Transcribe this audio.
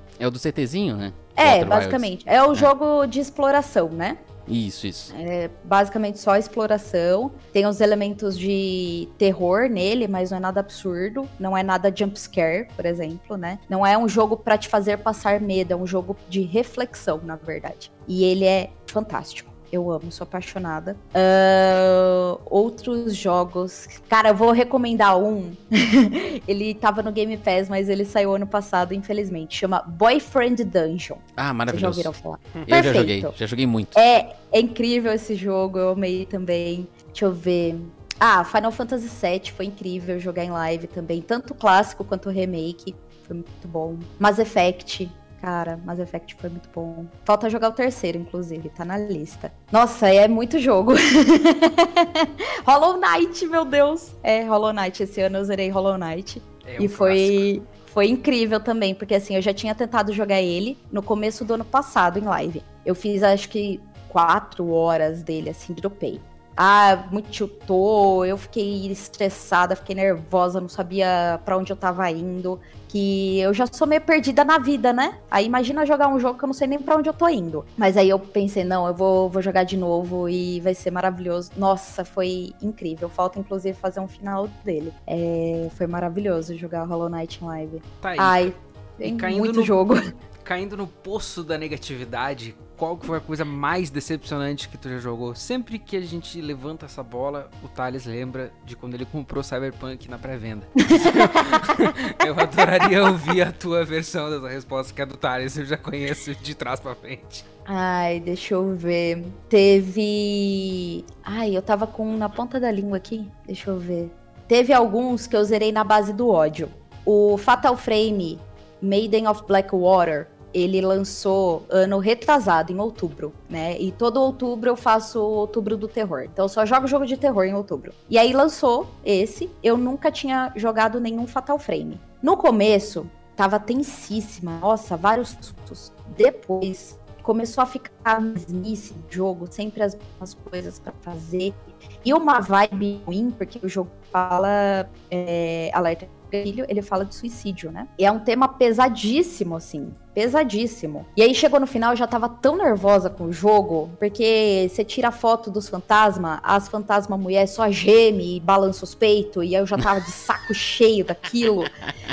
É o do CTzinho, né? É, Outer basicamente. É o É. jogo de exploração, né? Isso, isso. É basicamente só exploração. Tem os elementos de terror nele, mas não é nada absurdo. Não é nada jumpscare, por exemplo, né? Não é um jogo pra te fazer passar medo, é um jogo de reflexão, na verdade. E ele é fantástico. Eu amo, sou apaixonada. Ah, outros jogos. Cara, eu vou recomendar um. ele tava no Game Pass, mas ele saiu ano passado, infelizmente. Chama Boyfriend Dungeon. Ah, Vocês já maravilhoso. ouviram falar? Eu já Perfeito. joguei, já joguei muito. É, é incrível esse jogo, eu amei também. Deixa eu ver. Ah, Final Fantasy VII foi incrível jogar em live também. Tanto o clássico quanto o remake. Foi muito bom. Mass Effect. Cara, Mass Effect foi muito bom. Falta jogar o terceiro, inclusive, tá na lista. Nossa, é muito jogo. Hollow Knight, meu Deus. É, Hollow Knight. Esse ano eu zerei Hollow Knight. É um e clássico. foi, foi incrível também, porque assim, eu já tinha tentado jogar ele no começo do ano passado em live. Eu fiz acho que quatro horas dele, assim, dropei. Ah, muito tiltou, eu fiquei estressada, fiquei nervosa, não sabia pra onde eu tava indo. Que eu já sou meio perdida na vida, né? Aí imagina jogar um jogo que eu não sei nem pra onde eu tô indo. Mas aí eu pensei, não, eu vou, vou jogar de novo e vai ser maravilhoso. Nossa, foi incrível. Falta inclusive fazer um final dele. É, foi maravilhoso jogar Hollow Knight em live. Tá aí. Ai, tem caindo muito no- jogo. Caindo no poço da negatividade, qual que foi a coisa mais decepcionante que tu já jogou? Sempre que a gente levanta essa bola, o Thales lembra de quando ele comprou Cyberpunk na pré-venda. eu adoraria ouvir a tua versão dessa resposta, que é do Thales, eu já conheço de trás pra frente. Ai, deixa eu ver. Teve. Ai, eu tava com um na ponta da língua aqui. Deixa eu ver. Teve alguns que eu zerei na base do ódio. O Fatal Frame Maiden of Blackwater, ele lançou ano retrasado, em outubro, né? E todo outubro eu faço outubro do terror. Então eu só jogo jogo de terror em outubro. E aí lançou esse. Eu nunca tinha jogado nenhum Fatal Frame. No começo, tava tensíssima. Nossa, vários sustos. Depois começou a ficar no jogo, sempre as mesmas coisas pra fazer. E uma vibe ruim, porque o jogo fala é, alerta ele fala de suicídio, né? E é um tema pesadíssimo, assim. Pesadíssimo. E aí chegou no final, eu já tava tão nervosa com o jogo, porque você tira a foto dos fantasmas, as fantasma mulher só geme e balança os peitos, e aí eu já tava de saco cheio daquilo.